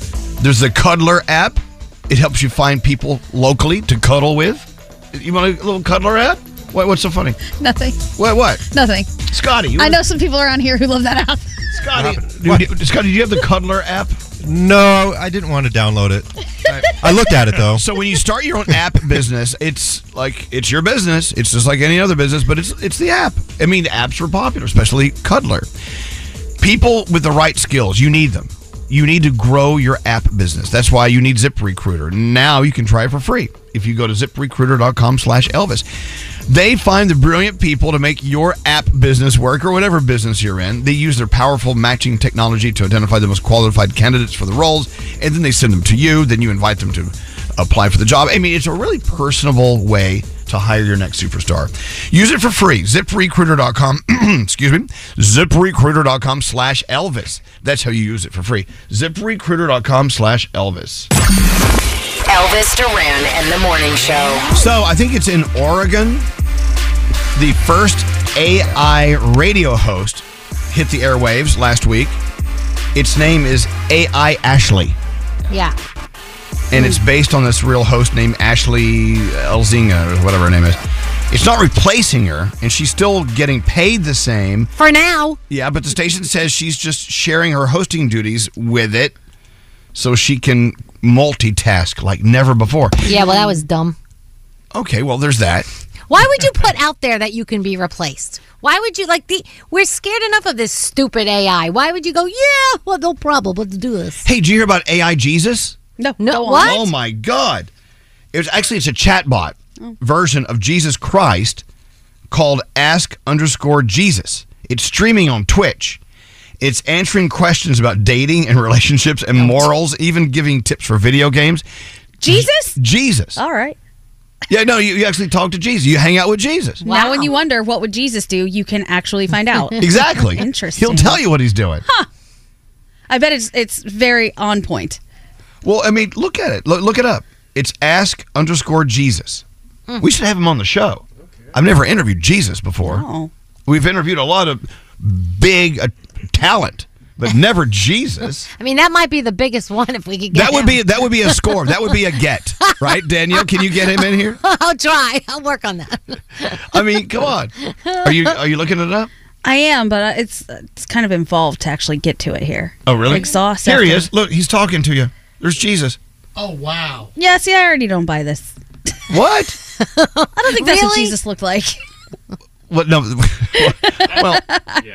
There's the Cuddler app. It helps you find people locally to cuddle with. You want a little cuddler app? What, what's so funny? Nothing. What? What? Nothing. Scotty. you- I know some people around here who love that app. Scotty. dude, Scotty, do you have the cuddler app? No, I didn't want to download it. I looked at it though. So when you start your own app business, it's like it's your business. It's just like any other business, but it's it's the app. I mean, apps are popular, especially Cuddler. People with the right skills, you need them. You need to grow your app business. That's why you need ZipRecruiter. Now you can try it for free if you go to ziprecruiter.com slash Elvis. They find the brilliant people to make your app business work or whatever business you're in. They use their powerful matching technology to identify the most qualified candidates for the roles, and then they send them to you. Then you invite them to apply for the job. I mean, it's a really personable way to hire your next superstar. Use it for free. ZipRecruiter.com, excuse me, ZipRecruiter.com slash Elvis. That's how you use it for free. ZipRecruiter.com slash Elvis. Elvis Duran and the morning show. So I think it's in Oregon. The first AI radio host hit the airwaves last week. Its name is AI Ashley. Yeah. and it's based on this real host named Ashley Elzinga or whatever her name is. It's not replacing her, and she's still getting paid the same. For now. Yeah, but the station says she's just sharing her hosting duties with it so she can multitask like never before. Yeah, well, that was dumb. Okay, well, there's that. Why would you put out there that you can be replaced? Why would you like the? We're scared enough of this stupid AI. Why would you go? Yeah, well, no problem. Let's do this. Hey, did you hear about AI Jesus? No, no. What? Oh my God! It was actually it's a chatbot version of Jesus Christ called Ask underscore Jesus. It's streaming on Twitch. It's answering questions about dating and relationships and morals, even giving tips for video games. Jesus? Jesus. All right. Yeah, no, you, you actually talk to Jesus. You hang out with Jesus. Now, when you wonder what would Jesus do, you can actually find out. Exactly. Interesting. He'll tell you what he's doing. I bet it's it's very on point. Well, I mean, look at it. Look, look it up. It's ask underscore Jesus. Hmm. We should have him on the show. I've never interviewed Jesus before. We've interviewed a lot of big uh, talent, but never Jesus. I mean, that might be the biggest one if we could get That would him. be that would be a score. That would be a get, right, Danielle? Can you get him in here? I'll try. I'll work on that. I mean, come on. Are you are you looking it up? I am, but uh, it's uh, it's kind of involved to actually get to it here. Oh, Exhausted. Here he is. Look, he's talking to you. There's Jesus. Oh wow. Yeah. See, I already don't buy this. What? I don't think that's what Really? Jesus looked like. What? No. Well,